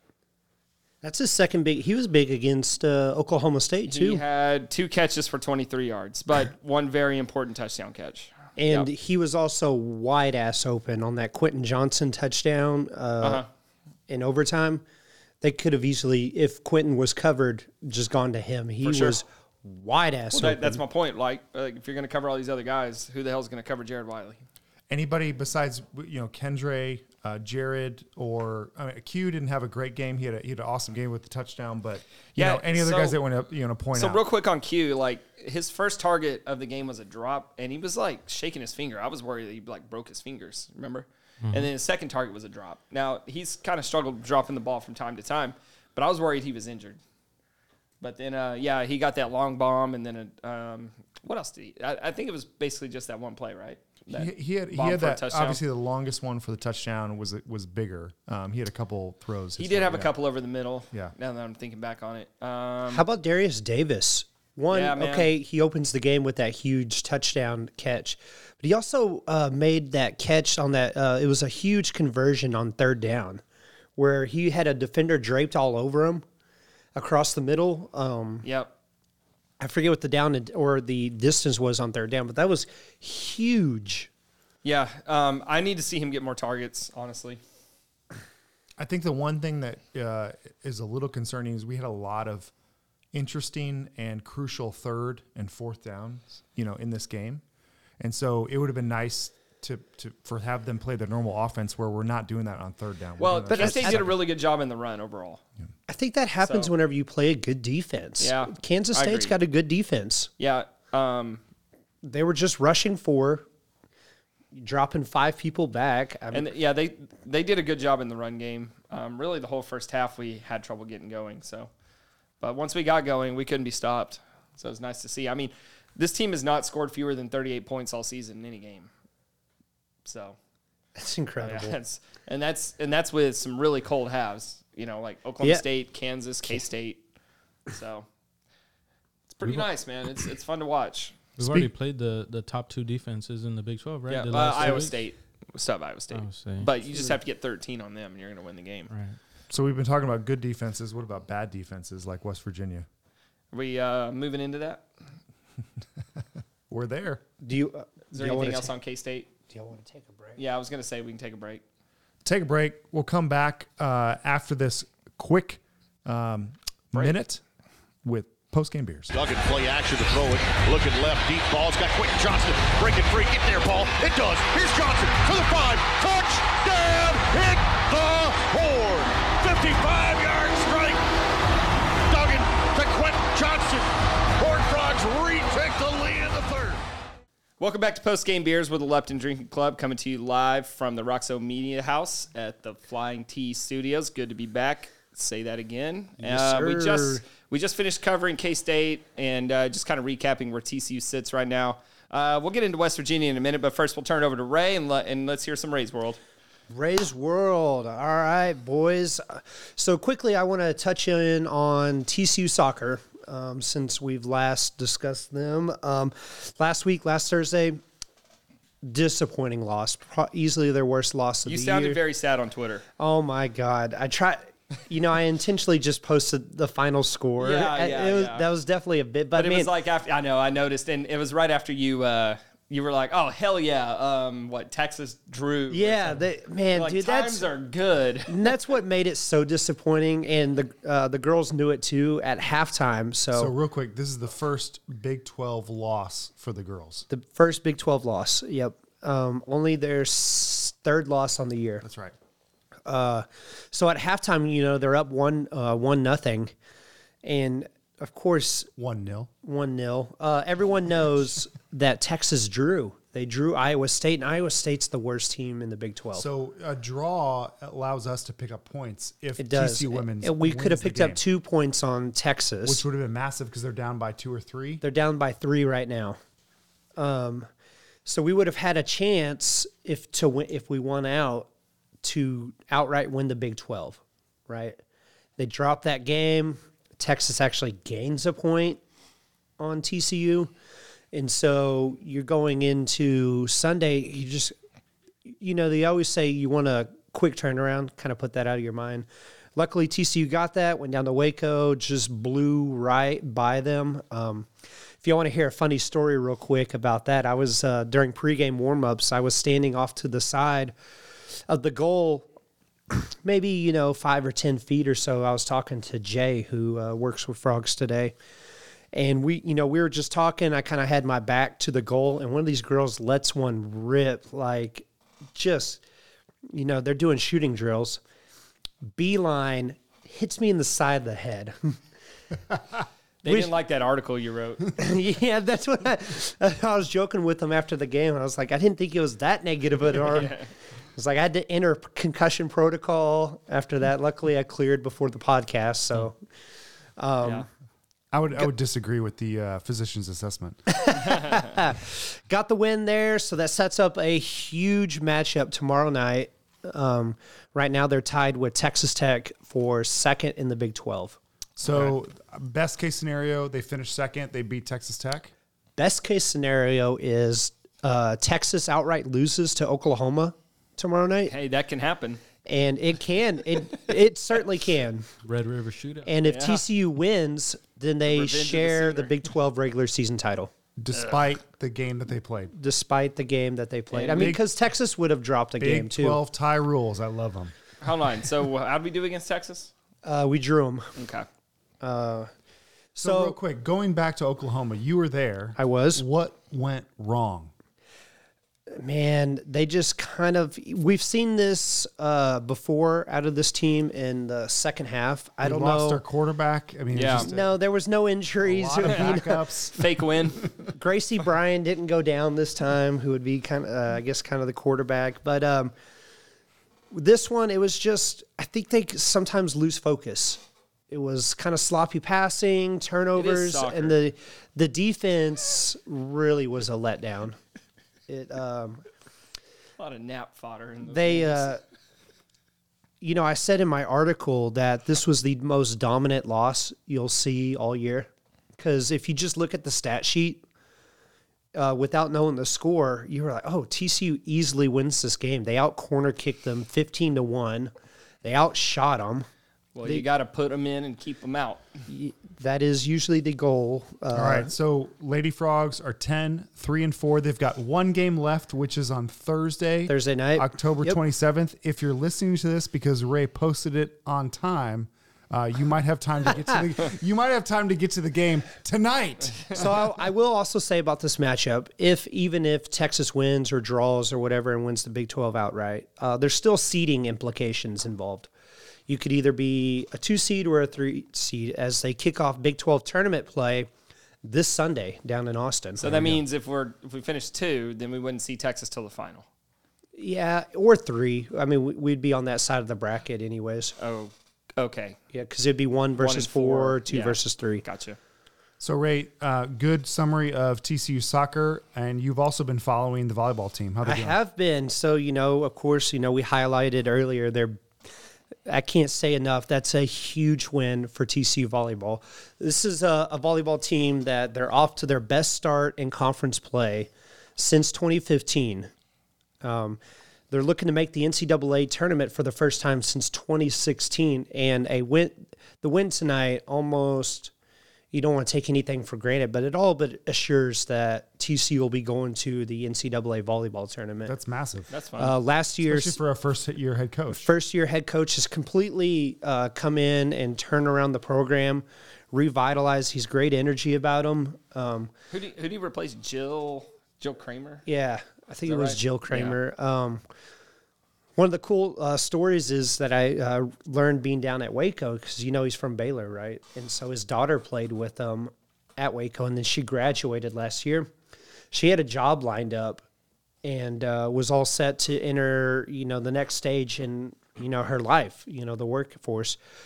That's his second big. He was big against uh, Oklahoma State He too, had two catches for twenty-three yards, but one very important touchdown catch. and Yep. he was also wide ass open on that Quentin Johnson touchdown uh, Uh-huh. in overtime. They could have easily, if Quentin was covered, just gone to him. He sure. was wide ass That- open. that's my point. Like, like, if you're going to cover all these other guys, who the hell's going to cover Jared Wiley? anybody besides you know Kendra, uh, Jared, or I mean, Q didn't have a great game. He had a, he had an awesome game with the touchdown, but you Yeah, know any other so- guys that want to you know point So out. real quick on Q, like his first target of the game was a drop, and he was like shaking his finger. I was worried that he like broke his fingers. Remember? Mm-hmm. And then his second target was a drop. Now he's kind of struggled dropping the ball from time to time, but I was worried he was injured. But then, uh, yeah, he got that long bomb, and then a, um, what else did he? I, I think it was basically just that one play, right? That he, he had he bomb had for a that touchdown. obviously the longest one for the touchdown was was bigger. Um, he had a couple throws. He his did way, have a yeah. couple over the middle. Yeah. Now that I'm thinking back on it, um, How about Darius Davis? One, Yeah, man. okay, he opens the game with that huge touchdown catch, but he also uh, made that catch on that. Uh, it was a huge conversion on third down, where he had a defender draped all over him across the middle. Um, yep. I forget what the down and- or the distance was on third down, but that was huge. Yeah, um, I need to see him get more targets, honestly. I think the one thing that uh, is a little concerning is we had a lot of interesting and crucial third and fourth downs, you know, in this game, and so it would have been nice to to for have them play their normal offense where we're not doing that on third down. We're Well, doing that Penn on State second. did a really good job in the run overall. I think that happens So- whenever you play a good defense. Yeah, Kansas I State's agree. got a good defense. Yeah, um, They were just rushing four, dropping five people back. I mean, and yeah, they they did a good job in the run game. Um, really, the whole first half we had trouble getting going. So, but once we got going, we couldn't be stopped. So it was nice to see. I mean, this team has not scored fewer than 38 points all season in any game. So That's incredible. that's and that's and that's with some really cold halves. You know, like Oklahoma Yeah. State, Kansas, K State. So it's pretty nice, man. It's it's fun to watch. We've already played the, the top two defenses in the Big 12, right? Yeah, The uh, last two Iowa weeks? State. Sub Iowa State. Iowa State. But you just have to get 13 on them and you're going to win the game. Right. So we've been talking about good defenses. What about bad defenses like West Virginia? Are we uh, moving into that? We're there. Do you? Uh, Is there do y'all wanna anything else ta- on K State? Do y'all want to take a break? Yeah, I was going to say we can take a break. Take a break. We'll come back uh, after this quick um, minute with post game beers. Duggan play action to throw it. Looking left, deep ball. It's got Quentin Johnson breaking free. Get there, Paul. It does. Here's Johnson to the five. Touchdown! Hit the horn. 55-yard strike. Duggan to Quentin Johnson. Horn Frogs retake the lead in the third. Welcome back to Post Game Beers with the Lepton Drinking Club, coming to you live from the Roxo Media House at the Flying T Studios. Good to be back. say that again. Yes, uh, We sir. just we just finished covering K State and uh, just kind of recapping where TCU sits right now. Uh, we'll get into West Virginia in a minute, but first we'll turn it over to Ray and, let and let's hear some Ray's world. Ray's World. All right, boys. Uh, So quickly, I want to touch in on TCU soccer um, since we've last discussed them. Um, last week, last Thursday, disappointing loss. Pro- easily their worst loss of You the sounded year. very sad on Twitter. oh my god! I try. You know, I intentionally just posted the final score. Yeah, I- yeah, it was, yeah. That was definitely a bit, but, But I it mean, was like after I know I noticed, and it was right after you uh, you were like, "Oh hell yeah!" Um, what Texas drew? or yeah, something. they, man, like dude, times that's are good. and that's what made it so disappointing. And the uh, the girls knew it too at halftime. So real quick, this is the first Big 12 loss for the girls. The first Big 12 loss. Yep. Um, only their s- third loss on the year. Uh, That's right. So at halftime, you know, they're up one uh, one nothing, and of course One 0 one 0 uh, Everyone knows that Texas drew. They drew Iowa State, and Iowa State's the worst team in the Big 12. So a draw allows us to pick up points if it does. TCU women's And we wins could have the picked game, up two points on Texas. which would have been massive because they're down by two or three. They're down by three right now. Um, so we would have had a chance if to win, if we won out to outright win the Big Twelve, right? They drop that game. Texas actually gains a point on TCU, and so you're going into Sunday. You just you know, they always say you want a quick turnaround, kind of put that out of your mind. Luckily, TCU got that, went down to Waco, just blew right by them. Um, if you want to hear a funny story real quick about that, I was uh, during pregame warmups, I was standing off to the side of the goal, maybe, you know, five or 10 feet or so. I was talking to Jay, who uh, works with Frogs today and we you know we were just talking i kind of had my back to the goal and one of these girls lets one rip like just you know they're doing shooting drills beeline hits me in the side of the head They didn't like that article you wrote. yeah that's what I, I was joking with them after the game i was like i didn't think it was that negative at all It's like I had to enter concussion protocol after that. Luckily, I cleared before the podcast, so yeah. I would I would disagree with the uh, physician's assessment. got the win there, so that sets up a huge matchup tomorrow night. Um, right now, they're tied with Texas Tech for second in the Big Twelve. So best case scenario, they finish second. They beat Texas Tech. Best case scenario is uh, Texas outright loses to Oklahoma tomorrow night, Hey, that can happen. and it can it it certainly can. Red River Shootout. And if TCU wins, then they Revenge of the share the Sooner. Big Twelve regular season title. Despite the game that they played, Despite the game that they played, I mean, Big- because Texas would have dropped a game Big too. Twelve tie rules. I love them. Hold on. So how would we do against Texas? Uh, we drew them, Okay. So, so real quick, going back to Oklahoma, you were there. I was. What went wrong? man, they just kind of we've seen this uh, before out of this team in the second half. I We don't lost know. our quarterback. I mean, Yeah. yeah. just a, no, there was no a injuries. lot of You know, backups. Fake win. Gracie Bryan didn't go down this time, who would be kind of, uh, I guess, kind of the quarterback. But um, this one, it was just, I think they sometimes lose focus. It was kind of sloppy passing, turnovers, soccer. and the the defense really was a letdown. It um, a lot of nap fodder. In those they games. uh you know i said in my article that this was the most dominant loss you'll see all year because if you just look at the stat sheet uh, without knowing the score you were like oh tcu easily wins this game they out corner kicked them 15 to 1 they outshot them well, you got to put them in and keep them out. that is usually the goal uh, All right. So Lady Frogs are 10, 3 and 4. They've got one game left, which is on Thursday. Thursday night. October Yep. 27th. If you're listening to this because Ray posted it on time, uh, you might have time to get to the you might have time to get to the game tonight. so Uh-huh. I, I will also say about this matchup if even if texas wins or draws or whatever and wins the big 12 outright uh, there's still seeding implications involved you could either be a two seed or a three seed as they kick off big 12 tournament play this sunday down in austin So that means if we're if we finish two, then we wouldn't see Texas till the final. yeah or three i mean we- we'd be on that side of the bracket anyways Oh, Okay, Yeah, because it'd be one versus and four, four, two yeah. versus three. gotcha. So, Ray, uh, good summary of TCU soccer, and you've also been following the volleyball team. How they I doing? have been. So, you know, of course, you know, we highlighted earlier They're I can't say enough. That's a huge win for TCU volleyball. This is a, a volleyball team that they're off to their best start in conference play since 2015. Um, they're looking to make the NCAA tournament for the first time since 2016, and a win. The win tonight almost. You don't want to take anything for granted, but it all but assures that TCU will be going to the NCAA volleyball tournament. That's massive. That's fine. uh, last year's Especially for a first year head coach. first year head coach has completely uh, come in and turned around the program, revitalized. He's great energy about him. Um, who do you, who do you replace? Jill Jill Kramer. yeah, I think it that was right? Jill Kramer. Um, one of the cool uh, stories is that I uh, learned being down at Waco because you know he's from Baylor, right? And so his daughter played with him at Waco, and then she graduated last year. She had a job lined up and uh, was all set to enter, you know, the next stage in you know her life, you know, the workforce.